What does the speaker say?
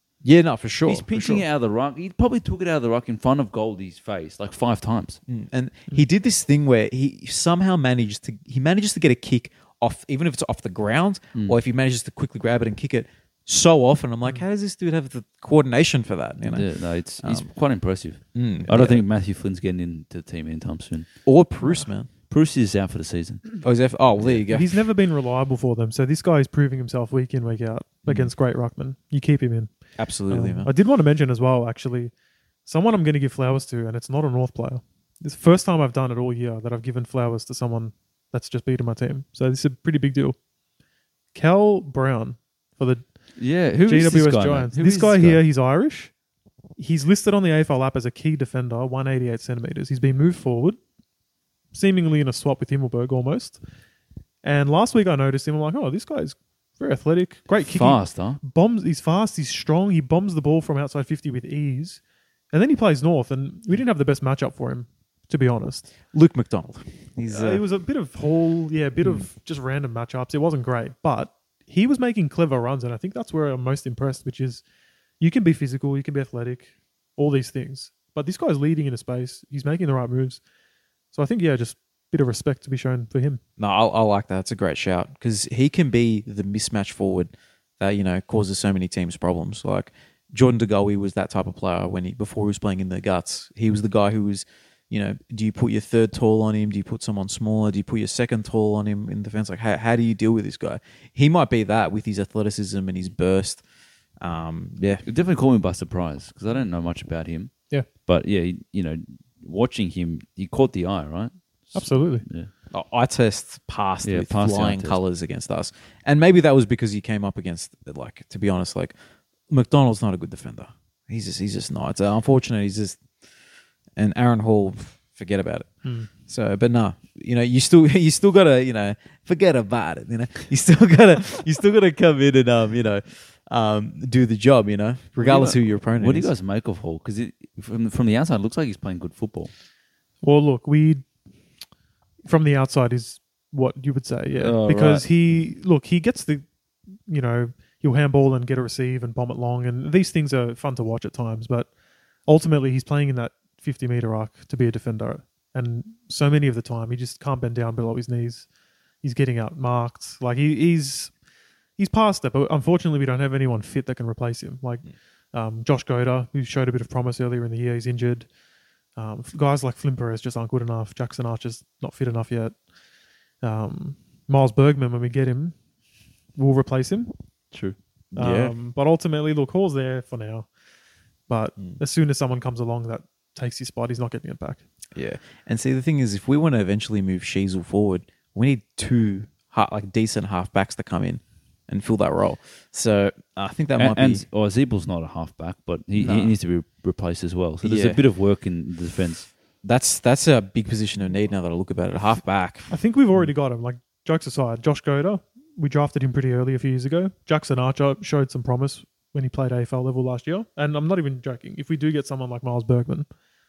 yeah, no, for sure. he's for pinching sure. it out of the ruck. He probably took it out of the ruck in front of Goldie's face like five times. Mm, and he did this thing where he somehow managed to. He manages to get a kick off, even if it's off the ground, Mm. or if he manages to quickly grab it and kick it. So often, I'm like, how does this dude have the coordination for that? You know. Yeah, no, it's it's quite impressive. Mm, I don't think Matthew Flynn's getting into the team anytime soon. Or Bruce, man. Bruce is out for the season. Oh, he's F- oh, well, there you go. He's never been reliable for them, so this guy is proving himself week in week out against great ruckman. You keep him in. Mm. Absolutely, Oh. Um, man. I did want to mention as well, actually, someone I'm going to give flowers to, and it's not a North player. It's the first time I've done it all year that I've given flowers to someone that's just beaten my team. So this is a pretty big deal. Cal Brown for the Yeah, who is GWS this guy? Giants. This guy here, he's Irish. He's listed on the AFL app as a key defender, 188 centimeters. He's been moved forward, seemingly in a swap with Himmelberg almost. And last week I noticed him. I'm like, oh, this guy's very athletic, great kicking, fast, huh? bombs. He's fast. He's strong. He bombs the ball from outside 50 with ease. And then he plays North, and we didn't have the best matchup for him, to be honest. Luke McDonald. He's Uh, it was a bit of haul, yeah, a bit of just random matchups. It wasn't great, but he was making clever runs, and I think that's where I'm most impressed. Which is, you can be physical, you can be athletic, all these things, but this guy's leading into space. He's making the right moves, so I think yeah, just bit of respect to be shown for him. no, I, I like that. It's a great shout because he can be the mismatch forward that you know causes so many teams problems. Like Jordan DeGoey was that type of player when he before he was playing in the guts. He was the guy who was, you know, do you put your third tall on him? Do you put someone smaller? Do you put your second tall on him in defense? Like how how do you deal with this guy? He might be that with his athleticism and his burst. Um, yeah, It definitely caught me by surprise because I don't know much about him. Yeah, But yeah, he- you know, watching him, he caught the eye, right? absolutely. Yeah. I test passed Yeah, with passed the eye flying test. colours against us, and maybe that was because he came up against like to be honest, like McDonald's not a good defender. He's just he's just not. It's unfortunate. He's just and Aaron Hall, forget about it. So, but no, you know, you still you still gotta you know forget about it. You know, you still gotta you still gotta come in and um you know um do the job. You know, regardless who your opponent What do you is. guys make of Hall? Because from from the outside, it looks like he's playing good football. Well, look, we from the outside is what you would say, yeah, Oh, because he look he gets the you know he'll handball and get a receive and bomb it long, and these things are fun to watch at times, but ultimately he's playing in that fifty meter arc to be a defender, and so many of the time he just can't bend down below his knees. He's getting out marked, like he, he's he's past that, but unfortunately we don't have anyone fit that can replace him. Like um, Josh Goda, who showed a bit of promise earlier in the year, he's injured. Um, f- guys like Flynn Perez just aren't good enough. Jackson Archer's not fit enough yet. Um, Miles Bergman, when we get him, we'll replace him. True. Um, Yeah. But ultimately, look, Hall's there for now. But Hmm. as soon as someone comes along that takes his spot, he's not getting it back. Yeah. And see, the thing is, if we want to eventually move Sheasel forward, we need two ha like decent halfbacks to come in and fill that role. So I think that And, might and be. oh, Zeebel's not a halfback, but he, Nah. he needs to be replaced as well. So there's Yeah. a bit of work in the defense. That's that's a big position of need now that I look about it. Halfback. I think we've Hmm. already got him. Like, jokes aside, Josh Goda, we drafted him pretty early a few years ago. Jackson Archer showed some promise when he played AFL level last year. And I'm not even joking. If we do get someone like Miles Bergman,